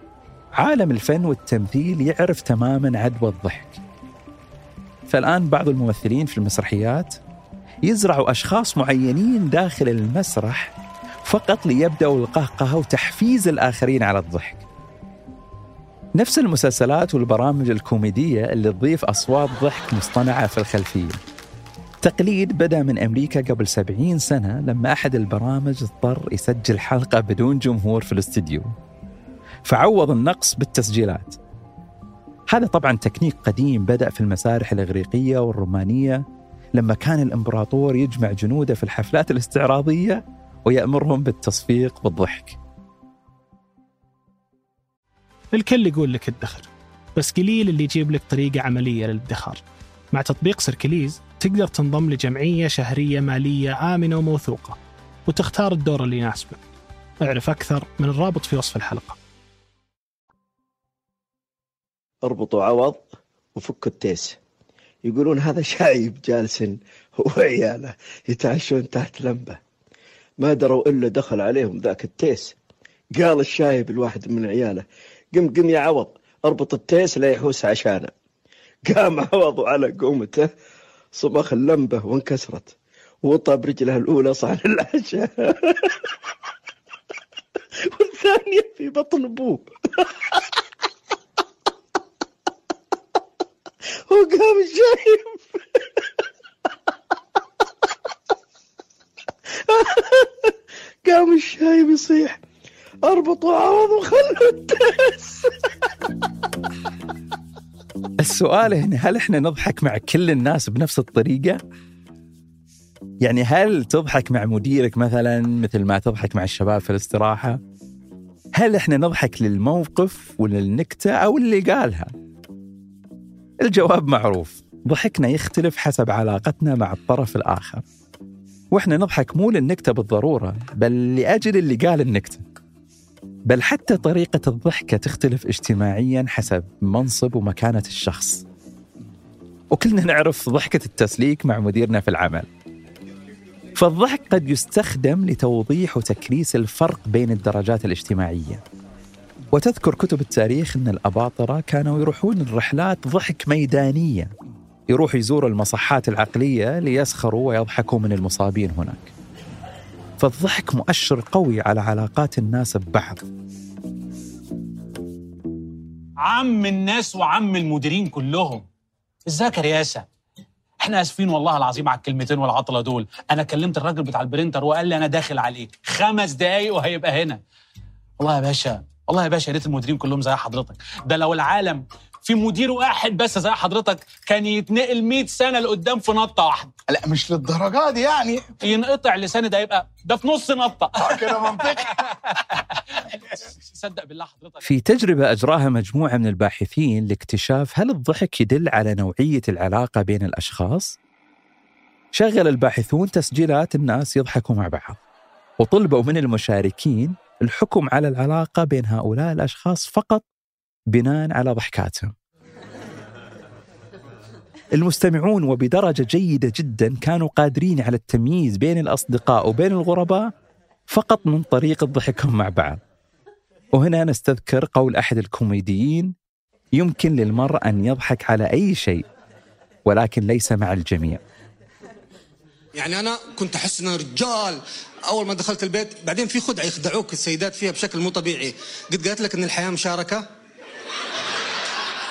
عالم الفن والتمثيل يعرف تماما عدوى الضحك. فالآن بعض الممثلين في المسرحيات يزرعوا أشخاص معينين داخل المسرح فقط ليبدأوا القهقهة وتحفيز الآخرين على الضحك. نفس المسلسلات والبرامج الكوميدية اللي تضيف أصوات ضحك مصطنعة في الخلفية. تقليد بدأ من أمريكا قبل سبعين سنة لما أحد البرامج اضطر يسجل حلقة بدون جمهور في الاستديو. فعوض النقص بالتسجيلات. هذا طبعا تكنيك قديم بدأ في المسارح الإغريقية والرومانية. لما كان الإمبراطور يجمع جنوده في الحفلات الاستعراضية ويأمرهم بالتصفيق بالضحك. الكل يقول لك ادخر بس قليل اللي يجيب لك طريقة عملية للادخار. مع تطبيق سيركليز تقدر تنضم لجمعية شهرية مالية آمنة وموثوقة وتختار الدور اللي يناسبك. اعرف أكثر من الرابط في وصف الحلقة. اربطوا عوض وفكوا التيس. يقولون هذا شايب جالس هو وعياله يتعشون تحت لمبة. ما دروا إلا دخل عليهم ذاك التيس. قال الشايب الواحد من عياله قم قم يا عوض اربط التيس لا يحوس عشانه. قام عوض على قومته صمخ اللمبة وانكسرت. وطى برجله الأولى صحن العشاء. والثانية في بطن أبوه. وقام الشايب قام الشايب يصيح أربطوا عوض وخلوا التاس السؤال هنا هل إحنا نضحك مع كل الناس بنفس الطريقة؟ يعني هل تضحك مع مديرك مثلا مثل ما تضحك مع الشباب في الاستراحة؟ هل إحنا نضحك للموقف وللنكتة أو اللي قالها؟ الجواب معروف. ضحكنا يختلف حسب علاقتنا مع الطرف الآخر. وإحنا نضحك مو للنكتة بالضرورة بل لأجل اللي قال النكتة. بل حتى طريقة الضحكة تختلف اجتماعيا حسب منصب ومكانة الشخص. وكلنا نعرف ضحكة التسليك مع مديرنا في العمل. فالضحك قد يستخدم لتوضيح وتكريس الفرق بين الدرجات الاجتماعية. وتذكر كتب التاريخ أن الأباطرة كانوا يروحون الرحلات ضحك ميدانية. يروحوا يزوروا المصحات العقلية ليسخروا ويضحكوا من المصابين هناك. فالضحك مؤشر قوي على علاقات الناس ببعض. عم الناس وعم المديرين كلهم. ازيك يا رياسة؟ إحنا آسفين والله العظيم على الكلمتين والعطلة دول. أنا كلمت الراجل بتاع البرينتر وقال لي أنا داخل عليك خمس دقايق وهيبقى هنا. والله يا باشا والله يا باشا يا ريت المديرين كلهم زي حضرتك. ده لو العالم في مدير واحد بس زي حضرتك كان يتنقل 100 سنة لقدام في نطة واحدة. لا مش للدرجة دي يعني. ينقطع لساني ده يبقى ده في نص نطة. آه كده منطقي. صدق بالله حضرتك. في تجربة أجراها مجموعة من الباحثين لاكتشاف هل الضحك يدل على نوعية العلاقة بين الأشخاص؟ شغل الباحثون تسجيلات الناس يضحكوا مع بعض وطلبوا من المشاركين الحكم على العلاقة بين هؤلاء الأشخاص فقط بناء على ضحكاتهم. المستمعون وبدرجة جيدة جدا كانوا قادرين على التمييز بين الأصدقاء وبين الغرباء فقط من طريقة ضحكهم مع بعض. وهنا نستذكر قول أحد الكوميديين يمكن للمرء أن يضحك على أي شيء ولكن ليس مع الجميع. يعني أنا كنت أحس ان رجال. أول ما دخلت البيت بعدين في خدعة يخدعوك السيدات فيها بشكل مو طبيعي. قد قالت لك إن الحياة مشاركة؟